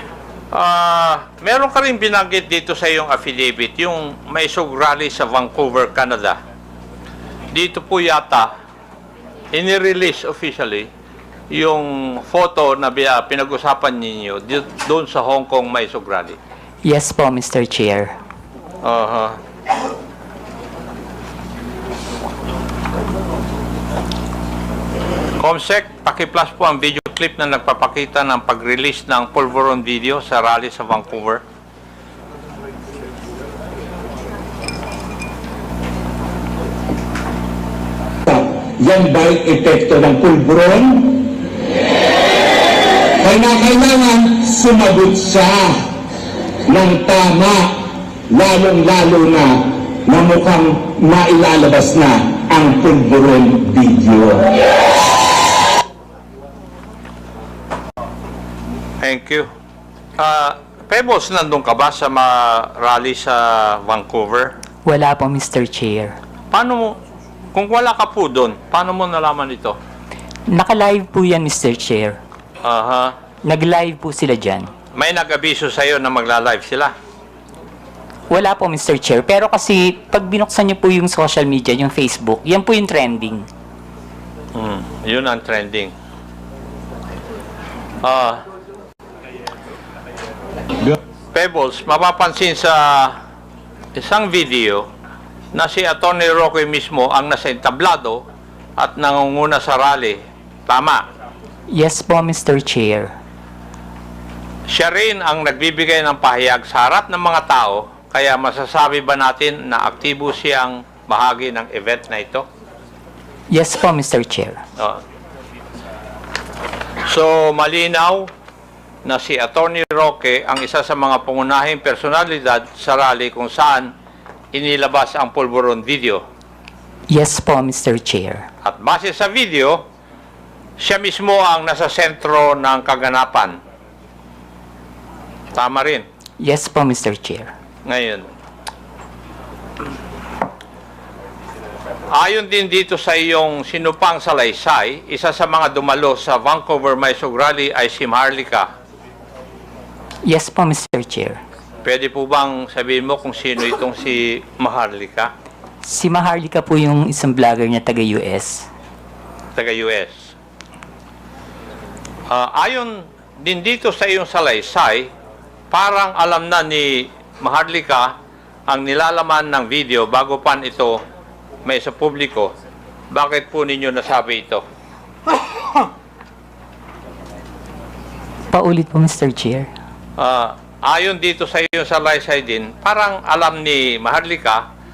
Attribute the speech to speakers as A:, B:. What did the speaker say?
A: ah meron ka rin binanggit dito sa iyong affidavit, yung may sug rally sa Vancouver, Canada. Dito po yata, inirelease officially yung photo na bi- pinag-usapan ninyo di- doon sa Hong Kong may sug rally.
B: Yes po, Mr. Chair.
A: Aha. Comsec, paki-plus po ang video clip na nagpapakita ng pag-release ng Pulveron video sa rally sa Vancouver.
C: Yan ba'y epekto ng pulburon? Kaya kailangan sumagot siya ng tama, lalong-lalo na na mukhang mailalabas na ang pulburon video.
A: Thank you. Ah, Pebbles, nandun ka ba sa mga rally sa Vancouver?
B: Wala po, Mr. Chair.
A: Paano mo, kung wala ka po doon, paano mo nalaman ito?
B: Naka-live po yan, Mr. Chair.
A: Aha.
B: Nag-live po sila dyan.
A: May nag-abiso sa'yo na magla-live sila.
B: Wala po, Mr. Chair. Pero kasi, pag binuksan niyo po yung social media, yung Facebook, yan po yung trending.
A: Mm, yun ang trending. Ah. Pebbles, mapapansin sa isang video na si Atty. Roque mismo ang nasa entablado at nangunguna sa rally. Tama.
B: Yes po, Mr. Chair.
A: Siya rin ang nagbibigay ng pahayag sa harap ng mga tao, kaya masasabi ba natin na aktibo siyang bahagi ng event na ito?
B: Yes po, Mr. Chair.
A: Oo. So, malinaw na si Attorney Roque ang isa sa mga pangunahing personalidad sa rally kung saan inilabas ang pulburon video.
B: Yes po, Mr. Chair.
A: At base sa video, siya mismo ang nasa sentro ng kaganapan. Tama rin.
B: Yes po, Mr. Chair.
A: Ngayon, ayon din dito sa iyong sinupang salaysay, isa sa mga dumalo sa Vancouver Maisog Rally ay si Maharlika.
B: Yes po, Mr. Chair.
A: pwede po bang sabihin mo kung sino itong si Maharlika,
B: Si Maharlika po yung isang vlogger niya taga-US.
A: taga-US? Ah, ayon din dito sa iyong salaysay, parang alam na ni Maharlika ang nilalaman ng video bago pa ito may sa publiko. Bakit po ninyo nasabi ito?
B: Paulit po, Mr. Chair.
A: Ah, ayon dito sa iyo sa Laysay din, parang alam ni Maharlika